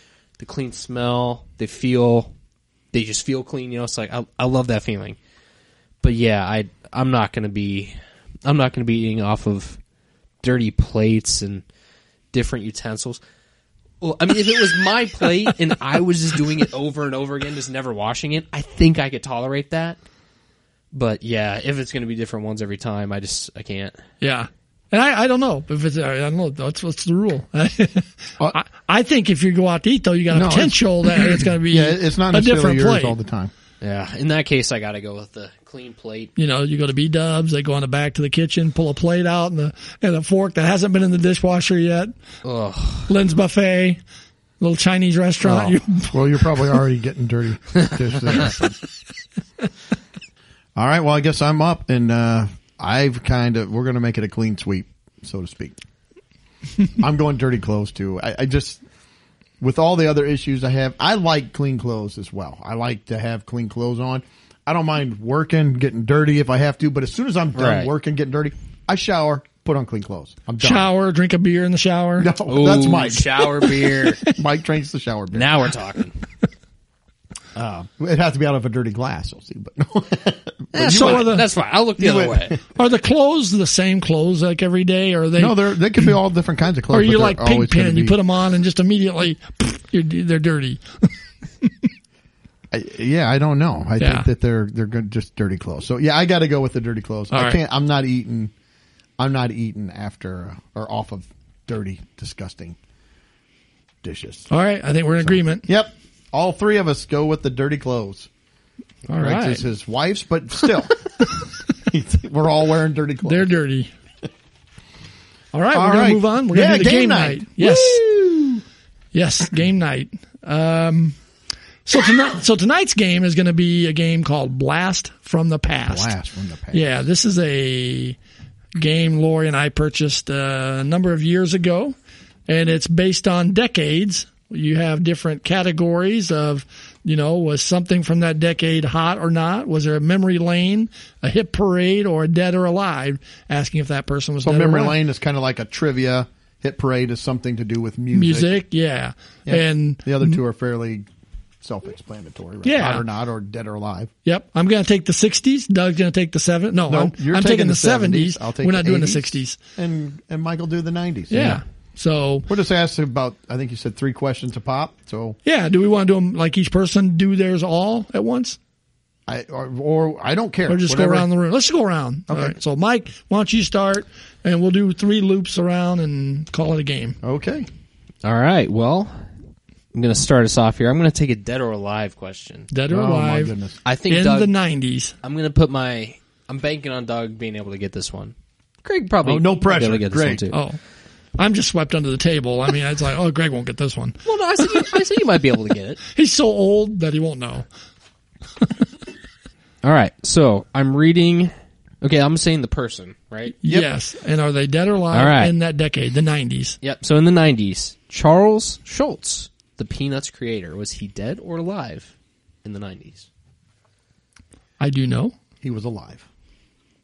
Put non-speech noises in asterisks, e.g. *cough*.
The clean smell, they feel, they just feel clean. You know, it's like I, I love that feeling. But yeah, I I'm not going to be, I'm not going to be eating off of dirty plates and different utensils. Well, I mean, if it was my plate and I was just doing it over and over again, just never washing it, I think I could tolerate that. But yeah, if it's going to be different ones every time, I just I can't. Yeah. And I, I don't know if it's, I don't know. That's what's the rule. *laughs* Uh, I, I think if you go out to eat though, you got a No, it's- potential that it's going to *laughs* be Yeah, it's not a necessarily different yours plate. all the time. Yeah, in that case, I got to go with the clean plate. you know, you go to B Dubs, they go on the back to the kitchen, pull a plate out and the and a fork that hasn't been in the dishwasher yet. Ugh. Lynn's buffet, little Chinese restaurant. Oh. You, well, you're probably already getting dirty. Just there. All right. Well, I guess I'm up, and uh, I've kind of we're going to make it a clean sweep, so to *laughs* speak. I'm going dirty clothes too. I, I just with all the other issues I have, I like clean clothes as well. I like to have clean clothes on. I don't mind working, getting dirty if I have to, but as soon as I'm done Right. working, getting dirty, I shower, put on clean clothes. I'm done. shower, drink a beer in the shower. *laughs* No, that's Ooh, Mike. Shower beer. Mike drinks the shower. beer. now we're talking. It'd have to be out of a dirty glass, I'll see. But *laughs* Eh, you so went- are the- that's fine. I'll look the you other went- way. Are the clothes the same clothes like every day? Or are they? no, they're, they could be all different kinds of clothes. or but you they're like always pig gonna pen? be- You put them on and just immediately, you're, they're dirty. I, yeah, I don't know. I Yeah. think that they're they're good, just dirty clothes. So yeah, I got to go with the dirty clothes. I right. can't. I'm not eating. I'm not eating after or off of dirty, disgusting dishes. All right, I think we're in agreement. Yep, all three of us go with the dirty clothes. All Right, right, it's his wife's, but *laughs* still, *laughs* we're all wearing dirty clothes. they're *laughs* dirty. All right, All we're right. gonna move on. We're gonna Yeah, do the game game, night. night. Yes. Yes, game night. Um, so tonight, so tonight's game is going to be a game called Blast from the Past. Blast from the past. Yeah, this is a game Lori and I purchased uh, a number of years ago, and it's based on decades. You have different categories of, you know, was something from that decade hot or not? Was there a memory lane, a hit parade, or a dead or alive? Asking if that person was So dead or memory alive. lane is kind of like a trivia. Hit parade is something to do with music, yeah, Yeah. and The other two are fairly self-explanatory, right? Yeah. Hot or not, or dead or alive. Yep, I'm going to take the 60s. Doug's going to take the 70s. No, No, I'm, you're I'm taking taking, the the 70s. 70s. I'll take We're the not doing the 80s. 60s. And and Michael do the nineties. Yeah. So, We're just asked about. I think you said three questions a pop. So yeah, do we want to do them like each person do theirs all at once? I or, or I don't care. Or just Whatever. go around the room? Let's just go around. Okay. All right. So, Mike, why don't you start and we'll do three loops around and call it a game. Okay. *laughs* All right. Well, I'm going to start us off here. I'm going to take a dead or alive question. Dead or Oh, my alive goodness. I think in Doug, the 90s. I'm gonna put my. I'm banking on Doug being able to get this one. Craig probably. Oh, no will be pressure. able to get this Great. one, too. Oh, I'm just swept under the table. I mean, it's like, oh, Greg won't get this one. Well, no, I said, you, I said you might be able to get it. He's so old that he won't know. *laughs* All right. So I'm reading. Okay, I'm saying the person, right? Yes. And are they dead or alive All right. in that decade, the 90s? Yep. So in the 90s, Charles Schultz, the Peanuts creator, was he dead or alive in the 90s? I do know. He was alive.